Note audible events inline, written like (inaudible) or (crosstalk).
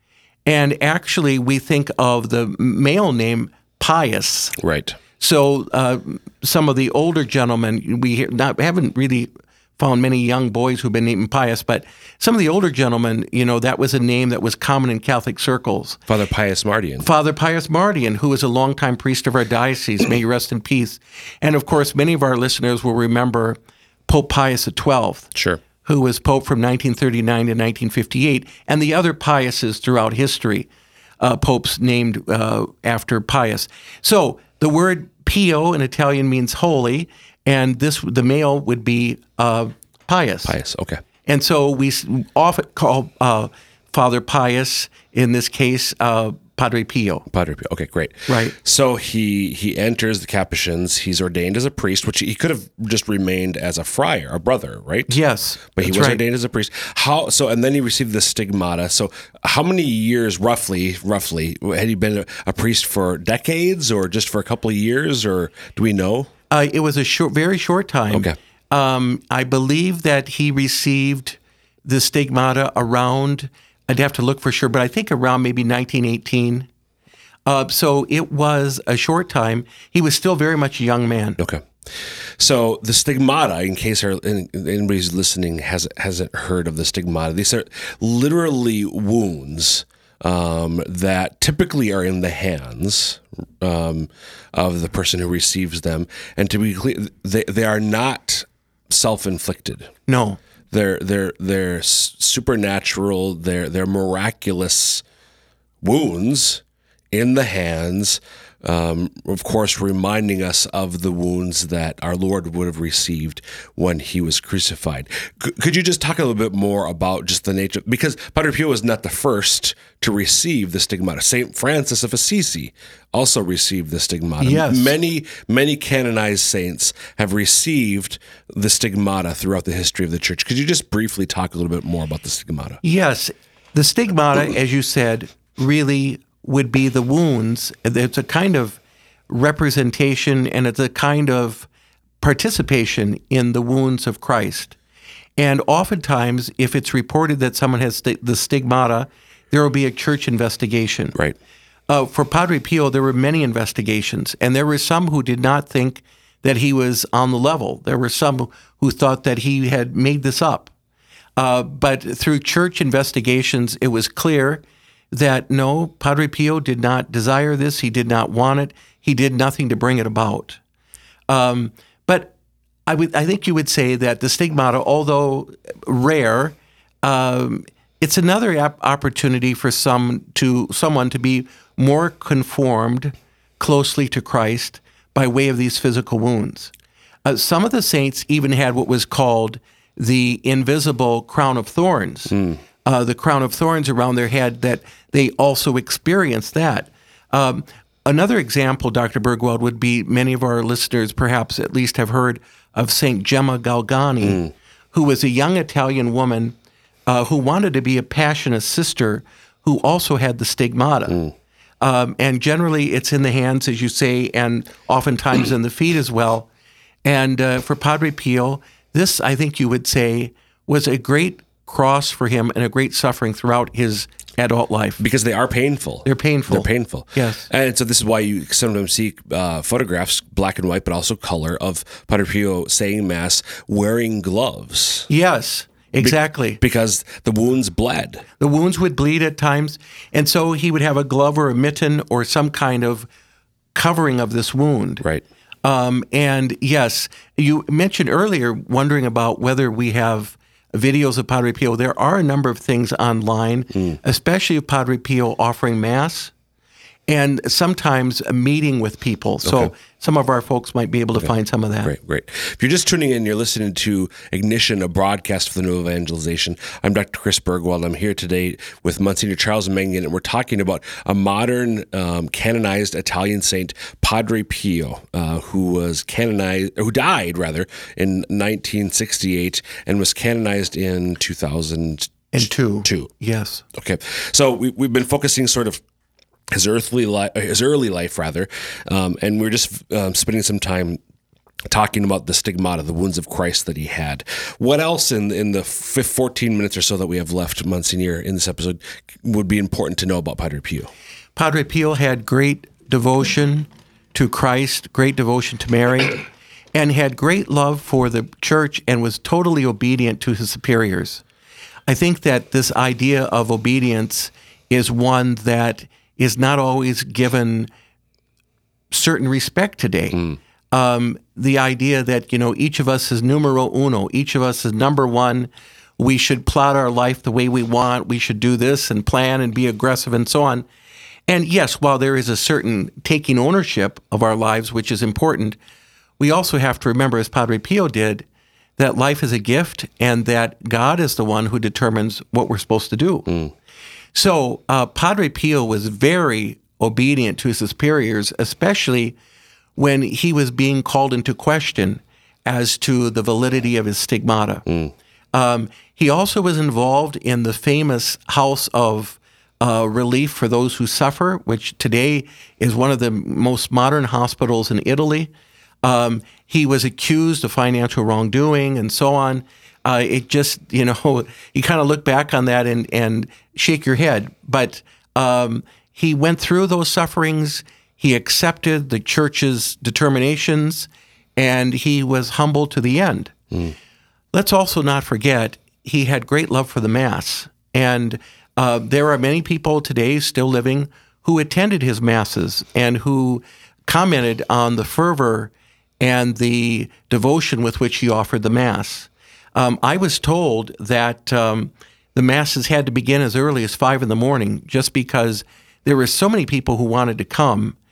And actually, we think of the male name pious. Right. So uh, some of the older gentlemen, we hear- not, haven't really found many young boys who've been named Pius, but some of the older gentlemen, you know, that was a name that was common in Catholic circles. Father Pius Mardian. Father Pius Mardian, who was a longtime priest of our diocese, may you rest in peace. And of course, many of our listeners will remember Pope Pius XII, Sure. who was Pope from 1939 to 1958, and the other Piuses throughout history, uh, popes named uh, after Pius. So the word Pio in Italian means holy, and this the male would be uh, Pius. Pius. Okay. And so we often call uh, Father Pius, in this case, uh, Padre Pio. Padre Pio. Okay, great. Right. So he he enters the Capuchins. He's ordained as a priest, which he could have just remained as a friar, a brother, right? Yes, But he was right. ordained as a priest. How so? And then he received the stigmata. So, how many years, roughly, roughly, had he been a, a priest for decades, or just for a couple of years, or do we know? Uh, it was a short, very short time. Okay. Um, I believe that he received the stigmata around. I'd have to look for sure, but I think around maybe 1918. Uh, so it was a short time. He was still very much a young man. Okay. So the stigmata, in case anybody's listening has hasn't heard of the stigmata, these are literally wounds um, that typically are in the hands um, of the person who receives them, and to be clear, they they are not self-inflicted. No. They're they're they're supernatural. They're they're miraculous wounds in the hands. Um, of course, reminding us of the wounds that our Lord would have received when he was crucified. C- could you just talk a little bit more about just the nature? Because Padre Pio was not the first to receive the stigmata. Saint Francis of Assisi also received the stigmata. Yes. Many, many canonized saints have received the stigmata throughout the history of the church. Could you just briefly talk a little bit more about the stigmata? Yes, the stigmata, as you said, really would be the wounds. It's a kind of representation and it's a kind of participation in the wounds of Christ. And oftentimes, if it's reported that someone has sti- the stigmata, there will be a church investigation. Right. Uh, for Padre Pio, there were many investigations, and there were some who did not think that he was on the level. There were some who thought that he had made this up. Uh, but through church investigations, it was clear that no, Padre Pio did not desire this. He did not want it. He did nothing to bring it about. Um, but I would, I think you would say that the stigmata, although rare, um, it's another op- opportunity for some to someone to be more conformed closely to Christ by way of these physical wounds. Uh, some of the saints even had what was called the invisible crown of thorns, uh, the crown of thorns around their head, that they also experienced that. Um, another example, Dr. Burgwald, would be many of our listeners perhaps at least have heard of St. Gemma Galgani, who was a young Italian woman uh, who wanted to be a Passionist sister who also had the stigmata. Um, and generally, it's in the hands, as you say, and oftentimes in the feet as well. And uh, for Padre Pio, this, I think you would say, was a great cross for him and a great suffering throughout his adult life. because they are painful. They're painful. They're painful. Yes. And so this is why you sometimes see uh, photographs, black and white, but also color, of Padre Pio saying mass wearing gloves Yes, exactly. because the wounds bled. The wounds would bleed at times, and so he would have a glove or a mitten or some kind of covering of this wound. Right. Um, and yes, you mentioned earlier wondering about whether we have videos of Padre Pio. There are a number of things online, hmm. especially of Padre Pio offering Mass and sometimes a meeting with people. So Okay. some of our folks might be able to find some of that. Great, great. If you're just tuning in, you're listening to Ignition, a broadcast for the New Evangelization. I'm Dr. Chris Burgwald. I'm here today with Monsignor Charles Mangan, and we're talking about a modern um, canonized Italian saint, Padre Pio, uh, who was canonized, who died rather in 1968 and was canonized in 2002. And two. Two. Yes. Okay, so we, we've been focusing sort of his earthly life, his early life rather, um, and we're just um, spending some time talking about the stigmata, the wounds of Christ that he had. What else in in the fif- 14 minutes or so that we have left, Monsignor, in this episode would be important to know about Padre Pio? Padre Pio had great devotion to Christ, great devotion to Mary, (clears throat) and had great love for the church and was totally obedient to his superiors. I think that this idea of obedience is one that is not always given certain respect today. Um, the idea that you know each of us is numero uno, each of us is number one. We should plot our life the way we want. We should do this and plan and be aggressive and so on. And yes, while there is a certain taking ownership of our lives, which is important, we also have to remember, as Padre Pio did, that life is a gift and that God is the one who determines what we're supposed to do. So uh, Padre Pio was very obedient to his superiors, especially when he was being called into question as to the validity of his stigmata. Um, he also was involved in the famous House of uh, Relief for Those Who Suffer, which today is one of the most modern hospitals in Italy. Um, he was accused of financial wrongdoing and so on. Uh, it just, you know, (laughs) you kind of look back on that and, and shake your head. But um, he went through those sufferings. He accepted the church's determinations and he was humble to the end. Let's also not forget he had great love for the Mass. And uh, there are many people today still living who attended his Masses and who commented on the fervor and the devotion with which he offered the Mass. Um, I was told that um, the Masses had to begin as early as five in the morning just because there were so many people who wanted to come.